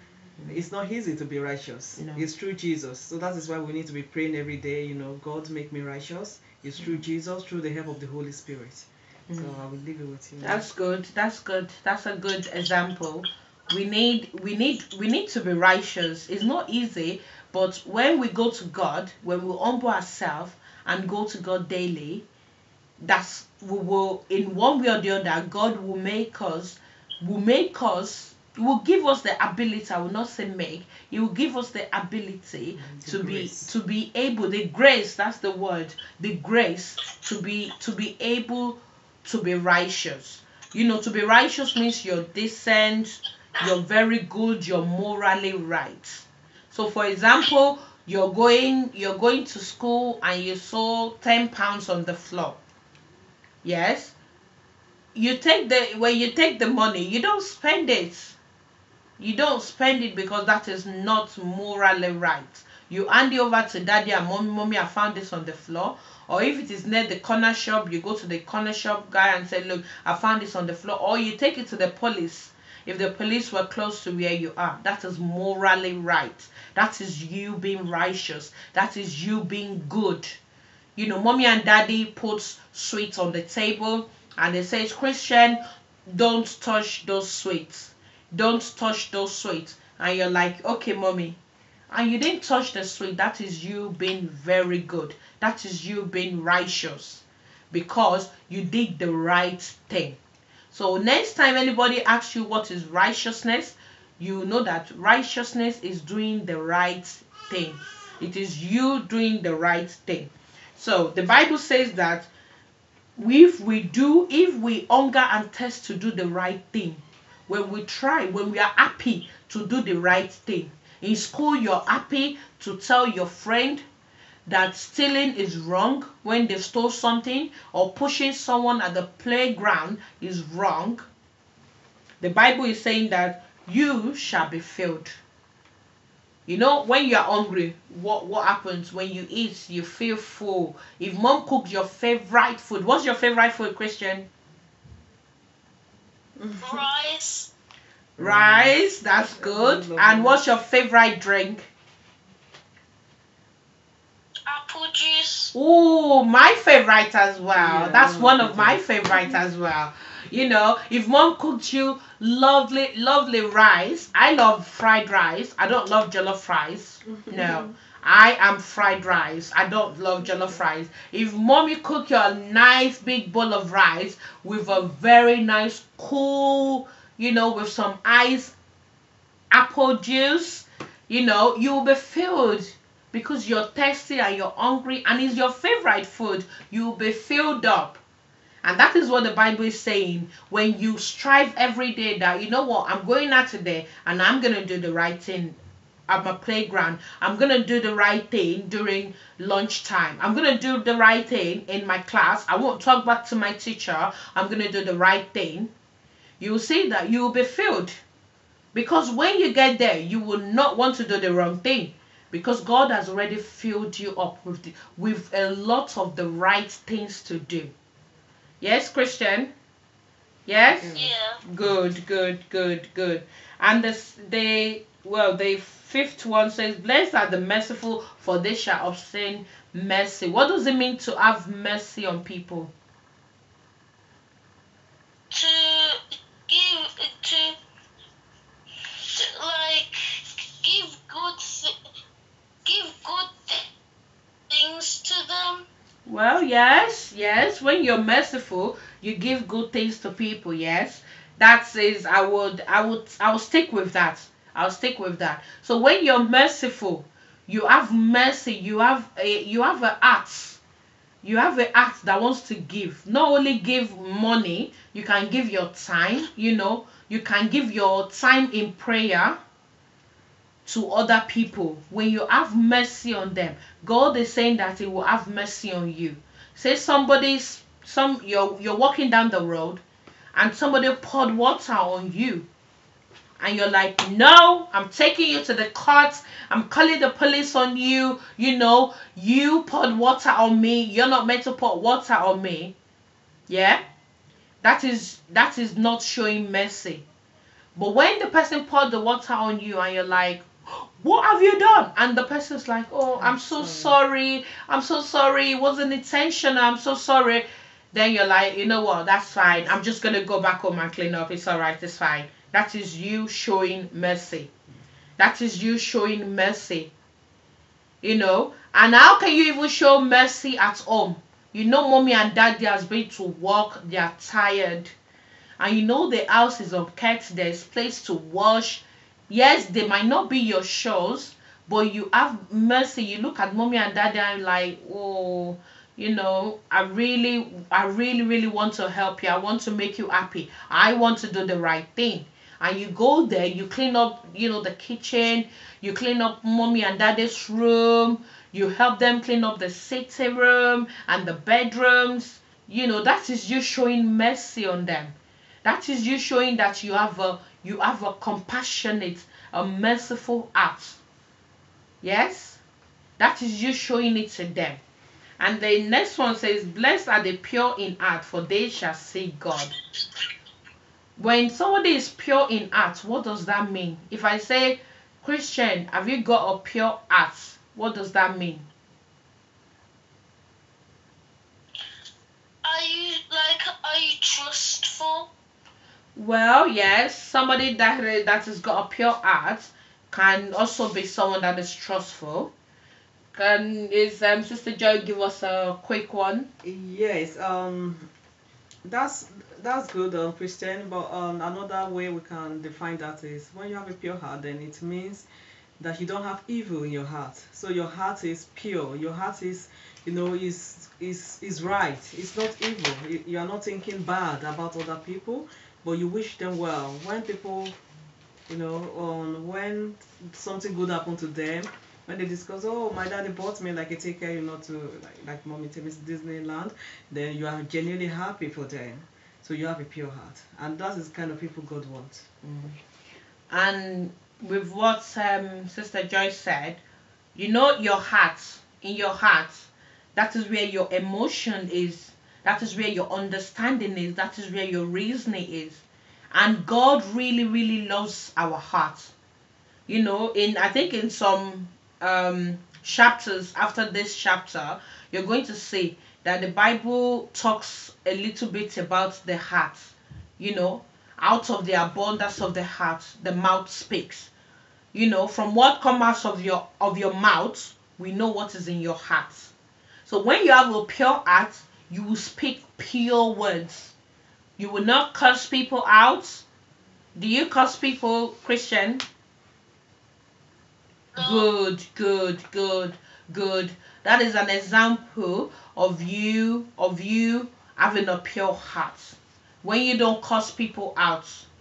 It's not easy to be righteous. No. It's through Jesus. So that is why we need to be praying every day. You know, God make me righteous. It's through Jesus, through the help of the Holy Spirit. So Mhm. I will leave it with you. That's good. That's good. That's a good example. We need we need we need to be righteous. It's not easy, but when we go to God, when we humble ourselves and go to God daily, that's we will in one way or the other, God will make us will make us he will give us the ability, I will not say make, he will give us the ability The to grace. be to be able the grace, that's the word, the grace to be to be able to be righteous. You know, to be righteous means you're decent, you're very good, you're morally right. So for example, you're going you're going to school and you saw 10 pounds on the floor. Yes? You take the when you take the money, you don't spend it. You don't spend it because that is not morally right. you hand it over to daddy and mommy mommy i found this on the floor or if it is near the corner shop you go to the corner shop guy and say look i found this on the floor or you take it to the police if the police were close to where you are that is morally right. That is you being righteous. That is you being good. You know mommy and daddy puts sweets on the table and they say christian don't touch those sweets. Don't touch those sweets. And you're like okay mommy. And you didn't touch the sweet. That is you being very good. That is you being righteous. Because you did the right thing so next time anybody asks you what is righteousness you know that righteousness is doing the right thing. It is you doing the right thing. So the bible says that if we do if we hunger and thirst to do the right thing when we try when we are happy to do the right thing in school you're happy to tell your friend that stealing is wrong when they stole something or pushing someone at the playground is wrong. The bible is saying that you shall be filled. You know when you're hungry what what happens? When you eat you feel full. If mom cooks your favorite food what's your favorite food christian? Rice. rice that's good. and what's your favorite drink Apple juice. Oh, my favorite as well. Yeah, That's one one of of my my favorite as well. You know, if mom cooked you lovely, lovely rice, I love fried rice. I don't love jollof rice. Mm-hmm. No. I am fried rice. I don't love jollof rice. If mommy cook you a nice big bowl of rice with a very nice cool, you know, with some ice apple juice, you know, you will be filled because you're thirsty and you're hungry and it's your favorite food. You will be filled up. And that is what the Bible is saying. When you strive every day that, you know what, I'm going out today and I'm going to do the right thing at my playground. I'm going to do the right thing during lunchtime. I'm going to do the right thing in my class. I won't talk back to my teacher. I'm going to do the right thing. You will see that you will be filled. Because when you get there, you will not want to do the wrong thing. Because God has already filled you up with, the, with a lot of the right things to do. Yes, Christian? Yes? Yeah. Good, good, good, good. And this the well, the fifth one says, Blessed are the merciful, for they shall obtain mercy. What does it mean to have mercy on people? To give to, to like give good thi- give good thi- things to them. Well, yes, yes. When you're merciful, you give good things to people. Yes, that says I would, I would, I'll stick with that. I'll stick with that. So when you're merciful, you have mercy. You have a, you have a heart. You have a heart that wants to give. Not only give money, you can give your time. You know, you can give your time in prayer to other people when you have mercy on them god is saying that he will have mercy on you. Say somebody's some you're you're walking down the road and somebody poured water on you and you're like no i'm taking you to the court i'm calling the police on you. You know you poured water on me. You're not meant to pour water on me. Yeah? That is that is not showing mercy. But when the person poured the water on you and you're like what have you done? And the person's like, oh, I'm so sorry. I'm so sorry. It wasn't intentional. I'm so sorry. Then you're like, you know what? That's fine. I'm just going to go back home and clean up. It's all right. It's fine. That is you showing mercy. That is you showing mercy. You know? And how can you even show mercy at home? You know, mommy and daddy has been to work. They are tired. And you know the house is unkept. There's place to wash yes they might not be your shows but you have mercy. You look at mommy and daddy and like oh you know i really i really really want to help you. I want to make you happy. I want to do the right thing. And you go there you clean up you know the kitchen. You clean up mommy and daddy's room. You help them clean up the sitting room and the bedrooms. You know that is you showing mercy on them. That is you showing that you have a you have a compassionate a merciful heart yes That is you showing it to them. And the next one says, Blessed are the pure in heart, for they shall see God. When somebody is pure in heart, what does that mean? If I say, Christian, have you got a pure heart? What does that mean? Are you like are you trustful? Well, yes, somebody that that has got a pure heart can also be someone that is trustful. Can is um Sister Joy give us a quick one? Yes, um, that's that's good, um, Christian. But um, another way we can define that is when you have a pure heart, then it means that you don't have evil in your heart. So your heart is pure. Your heart is, you know, is is is right. It's not evil. You, you are not thinking bad about other people, but you wish them well. When people, you know, um, when something good happened to them, when they discuss, oh, my daddy bought me like a ticket, you know, to like, like mommy to Miss Disneyland, then you are genuinely happy for them. So you have a pure heart, and that is the kind of people God wants. And with what um, Sister Joyce said, you know your heart, in your heart, that is where your emotion is, that is where your understanding is, that is where your reasoning is. And God really, really loves our heart. You know, in I think in some um chapters after this chapter, you're going to see that the Bible talks a little bit about the heart. You know, out of the abundance of the heart, the mouth speaks. You know, from what comes out of your of your mouth, we know what is in your heart. So when you have a pure heart, you will speak pure words. You will not curse people out. Do you curse people, Christian? No. Good, good, good, good. That is an example of you of you having a pure heart. When you don't curse people out.